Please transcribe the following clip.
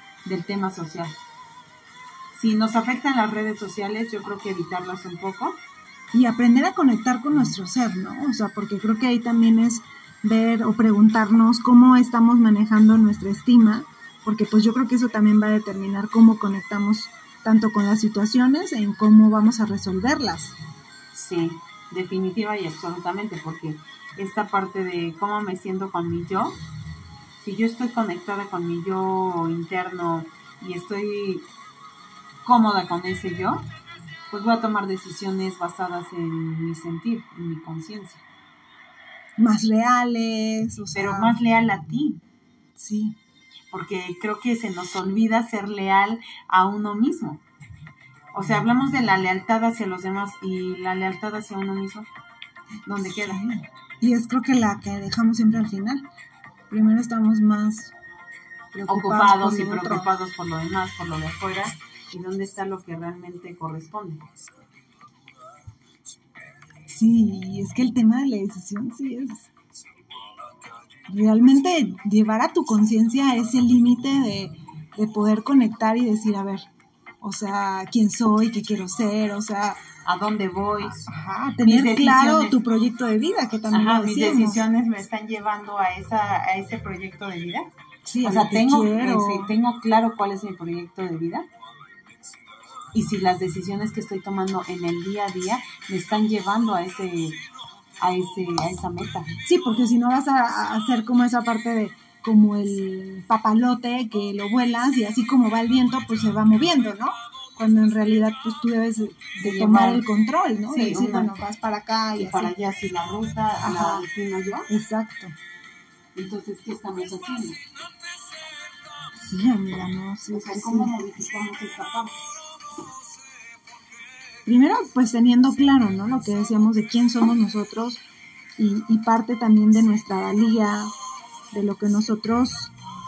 del tema social. Si nos afectan las redes sociales, yo creo que evitarlas un poco y aprender a conectar con nuestro ser, ¿no? O sea, porque creo que ahí también es ver o preguntarnos cómo estamos manejando nuestra estima, porque pues yo creo que eso también va a determinar cómo conectamos tanto con las situaciones en cómo vamos a resolverlas. Sí, definitiva y absolutamente, porque esta parte de cómo me siento con mi yo, si yo estoy conectada con mi yo interno y estoy cómoda con ese yo, pues voy a tomar decisiones basadas en mi sentir, en mi conciencia. Más leales, o sea, Pero más leal a ti. Sí. Porque creo que se nos olvida ser leal a uno mismo. O sea, hablamos de la lealtad hacia los demás y la lealtad hacia uno mismo. ¿Dónde queda? Y es creo que la que dejamos siempre al final. Primero estamos más ocupados y preocupados por lo demás, por lo de afuera, y dónde está lo que realmente corresponde. Sí, es que el tema de la decisión sí es realmente llevar a tu conciencia a ese límite de, de poder conectar y decir, a ver, o sea, quién soy, qué quiero ser, o sea, a dónde voy. Ajá, tener claro tu proyecto de vida, que también Ajá, mis decisiones me están llevando a esa a ese proyecto de vida. Sí, o sea, tengo, tengo claro cuál es mi proyecto de vida y si las decisiones que estoy tomando en el día a día me están llevando a ese a ese a esa meta. Sí, porque si no vas a, hacer como esa parte de como el papalote que lo vuelas y así como va el viento, pues se va moviendo, ¿no? Cuando en realidad pues tú debes de, tomar el control, ¿no? Sí, de decir, una- bueno, vas para acá y, Y así. para allá si la ruta Ajá. la defino yo. Exacto. Entonces, ¿qué estamos haciendo? Sí, amiga, no, sí, O sea, sí, ¿cómo sí. modificamos esta parte? Primero, pues teniendo claro, ¿no? Lo que decíamos de quién somos nosotros y, y parte también de nuestra valía, de lo que nosotros